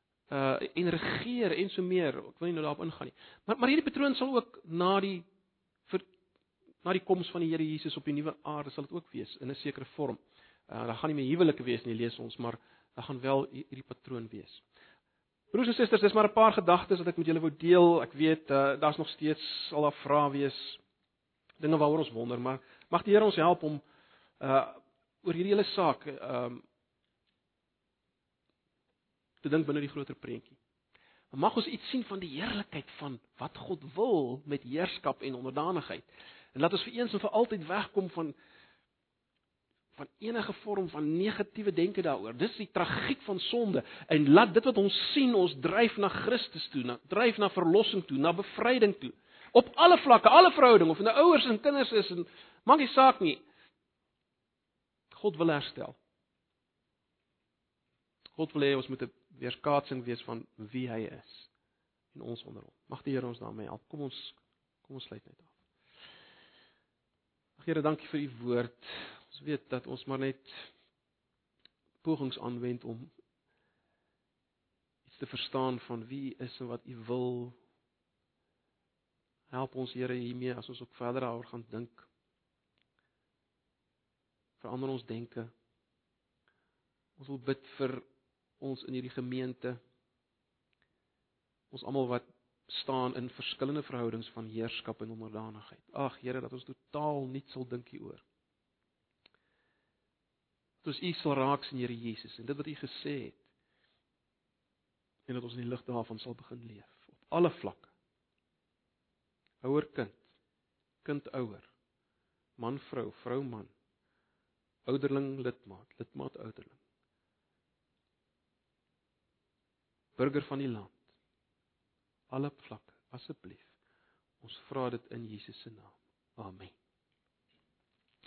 uh en regeer en so meer. Ek wil nie nou daarop ingaan nie. Maar maar hierdie patroon sal ook na die na die koms van die Here Jesus op die nuwe aarde sal dit ook wees in 'n sekere vorm. Uh daar gaan nie meer huwelike wees nie, lees ons, maar daar gaan wel hierdie patroon wees. Broers en susters, dis maar 'n paar gedagtes wat ek met julle wou deel. Ek weet uh daar's nog steeds al daar vrae wees, dinge waaroor ons wonder, maar mag die Here ons help om uh oor hierdie hele saak um te dink binne die groter prentjie. Mag ons iets sien van die heerlikheid van wat God wil met heerskap en onderdanigheid. En laat ons vir eens en vir altyd wegkom van van enige vorm van negatiewe denke daaroor. Dis die tragiek van sonde en laat dit wat ons sien ons dryf na Christus toe, na dryf na verlossing toe, na bevryding toe. Op alle vlakke, alle verhoudinge of dit nou ouers en kinders is en maak nie saak nie. God wil herstel. God wil hê ons moet 'n weerskaatsing wees van wie hy is en ons onder hom. Mag die Here ons daarmee help. Kom ons kom ons sluit net af. Here, dankie vir u woord. Ons weet dat ons maar net pogings aanwend om iets te verstaan van wie u is en wat u wil. Help ons Here hiermee as ons ook verder daaroor gaan dink. Verander ons denke. Ons wil bid vir ons in hierdie gemeente. Ons almal wat staan in verskillende verhoudings van heerskap en onderdanigheid. Ag Here, dat ons totaal nie sal dink hieroor. Dat ons U sal raak sien, Here Jesus, en dit wat U gesê het. En dat ons in die lig daarvan sal begin leef op alle vlakke. Ouer kind, kind ouer, man vrou, vrou man, ouderling lidmaat, lidmaat ouderling. Burger van die land alle vlakke asseblief. Ons vra dit in Jesus se naam. Amen.